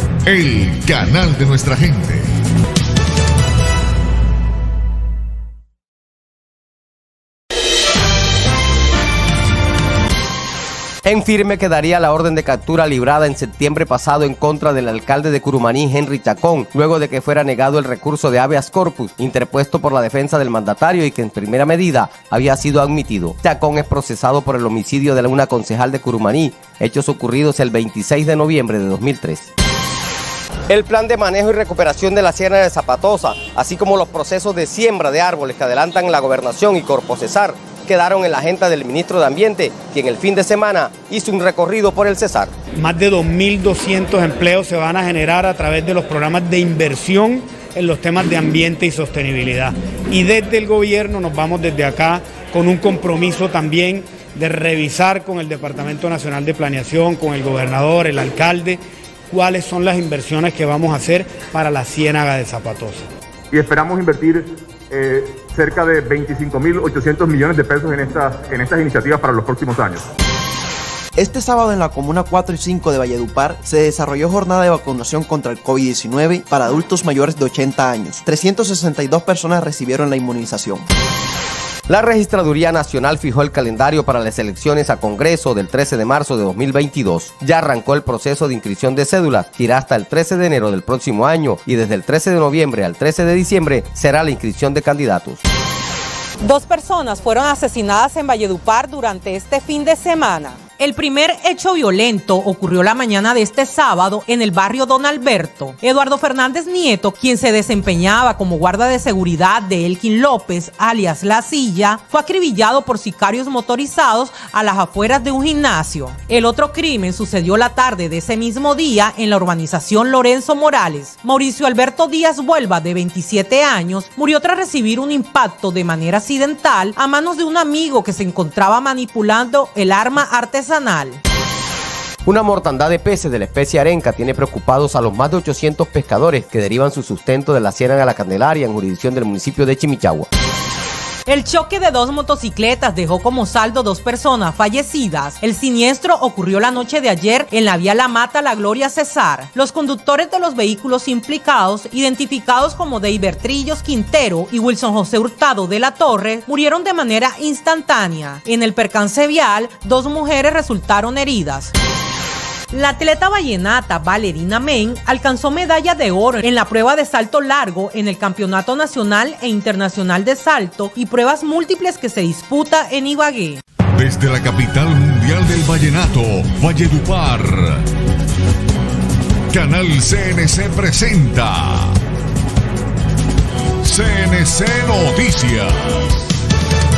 El canal de nuestra gente. En firme quedaría la orden de captura librada en septiembre pasado en contra del alcalde de Curumaní, Henry Chacón, luego de que fuera negado el recurso de habeas corpus interpuesto por la defensa del mandatario y que en primera medida había sido admitido. Chacón es procesado por el homicidio de una concejal de Curumaní, hechos ocurridos el 26 de noviembre de 2003. El plan de manejo y recuperación de la Sierra de Zapatosa, así como los procesos de siembra de árboles que adelantan la gobernación y Corpocesar, quedaron en la agenda del ministro de Ambiente, quien el fin de semana hizo un recorrido por el Cesar. Más de 2.200 empleos se van a generar a través de los programas de inversión en los temas de ambiente y sostenibilidad. Y desde el gobierno nos vamos desde acá con un compromiso también de revisar con el Departamento Nacional de Planeación, con el gobernador, el alcalde, cuáles son las inversiones que vamos a hacer para la ciénaga de Zapatosa. Y esperamos invertir eh, cerca de 25.800 millones de pesos en estas, en estas iniciativas para los próximos años. Este sábado en la Comuna 4 y 5 de Valledupar se desarrolló jornada de vacunación contra el COVID-19 para adultos mayores de 80 años. 362 personas recibieron la inmunización. La Registraduría Nacional fijó el calendario para las elecciones a Congreso del 13 de marzo de 2022. Ya arrancó el proceso de inscripción de cédulas, que irá hasta el 13 de enero del próximo año y desde el 13 de noviembre al 13 de diciembre será la inscripción de candidatos. Dos personas fueron asesinadas en Valledupar durante este fin de semana. El primer hecho violento ocurrió la mañana de este sábado en el barrio Don Alberto. Eduardo Fernández Nieto, quien se desempeñaba como guarda de seguridad de Elkin López, alias La Silla, fue acribillado por sicarios motorizados a las afueras de un gimnasio. El otro crimen sucedió la tarde de ese mismo día en la urbanización Lorenzo Morales. Mauricio Alberto Díaz Vuelva, de 27 años, murió tras recibir un impacto de manera accidental a manos de un amigo que se encontraba manipulando el arma artesanal una mortandad de peces de la especie arenca tiene preocupados a los más de 800 pescadores que derivan su sustento de la Sierra de la Candelaria en jurisdicción del municipio de Chimichagua. El choque de dos motocicletas dejó como saldo dos personas fallecidas. El siniestro ocurrió la noche de ayer en la vía La Mata La Gloria Cesar. Los conductores de los vehículos implicados, identificados como David Trillos Quintero y Wilson José Hurtado de la Torre, murieron de manera instantánea. En el percance vial, dos mujeres resultaron heridas. La atleta vallenata Valerina Men alcanzó medalla de oro en la prueba de salto largo en el Campeonato Nacional e Internacional de Salto y pruebas múltiples que se disputa en Ibagué. Desde la capital mundial del vallenato, Valledupar. Canal CNC presenta CNC Noticias.